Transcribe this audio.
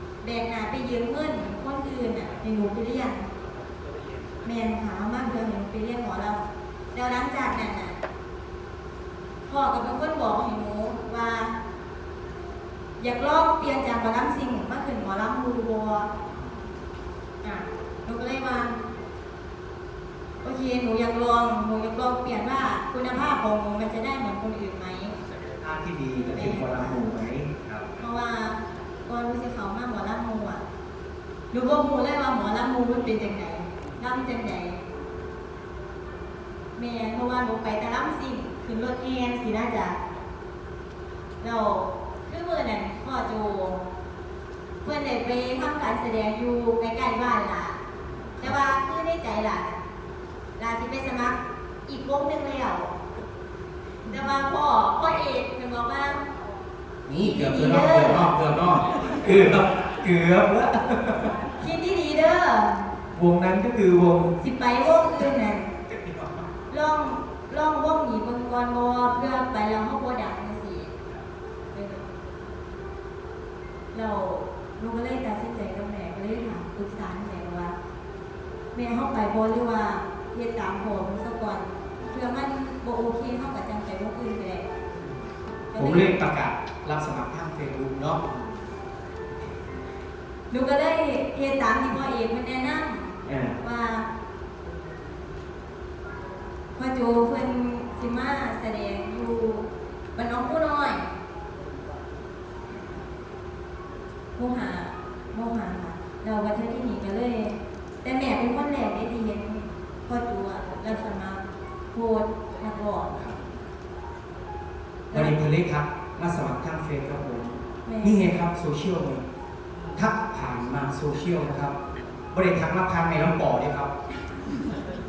แล้วหลังจากนั้นน่ะพ่อก็เป็นคนบอกให้หนูว่า อยากลอกเปลี่ยนจากหมอลำซิงมาขึ้นหมอลำบูบัวอะหนูก็เลยว่าโอเคหนูอยากลองหนูอยากลองเปลี่ยนว่าคุณภาพของหนูมันจะได้เหมือนคนอื่นไหมศักภาพที่ดีก็คือคนละหมูไหมเพราะว่าก่อนรู้สิเขามากหมอลำมูอะหนูบอกหมูเลยว่าหมอลำมูมันเป็นยังไงลำจังไง แม่เพราะว่าหนูไปแต่ลำสิ่งขึ้นรถแอนสิน่าจะเราคือมือนั่นพ่อโจเพื่อนได้ไปทำการแสดงอยู่ใกล้ๆบ้านล่ะ แต่ว่าคือในใจล่ะลาสิไปสมัครอีกวงหนึงแล้วแต่ว่าพ่อพ่อเอกเพิ่นบอกว่านี่เกือบเกือบนอกเกือบนอกเกือบนอกเกือบเกือบแล้วคิดดีๆเด้อวงนั้นก็คือวงสิไปวงอื่นน่ะ ลองลองวงหนีเบิ่งก่อนบ่เพื่อไปแล้วเฮาบ่ดังจังซี่เออเราหนูก็เลยตัดสินใจกับแม่ก็เลยถามปรึกษาแม่ว่าแม่เฮาไปบ่หรือว่าเฮ็ดตามพ่อมันซะก่อนเพื่อมันบ่โอเคเฮาก็จังไปวงอื่นก็ได้ก็ผมเรียกประกาศรับสมัครทางเฟซบุ๊กเนาะหนูก็เลยเฮ็ดตามที่พ่อเอกเพิ่นแนะนำเออว่า พ่อโจเพิ่นสิมาแสดงอยู่บ้านน้องผู้น้อยโมหาโมหาค่ะเราวัฒนที่นี่ก็เลย แต่แม่เป็นคนแรกได้ที่เห็นพ่อโจอะรับสมัครโพสต์นักร้องครับวันนี้เพื่อนเล็กครับ มาสมัครทางเฟซครับผมแม่นี่ไงครับโซเชียลเลยทักผ่านมาโซเชียลนะครับบริทักมาผ่านในลำปอเนี่ยครับ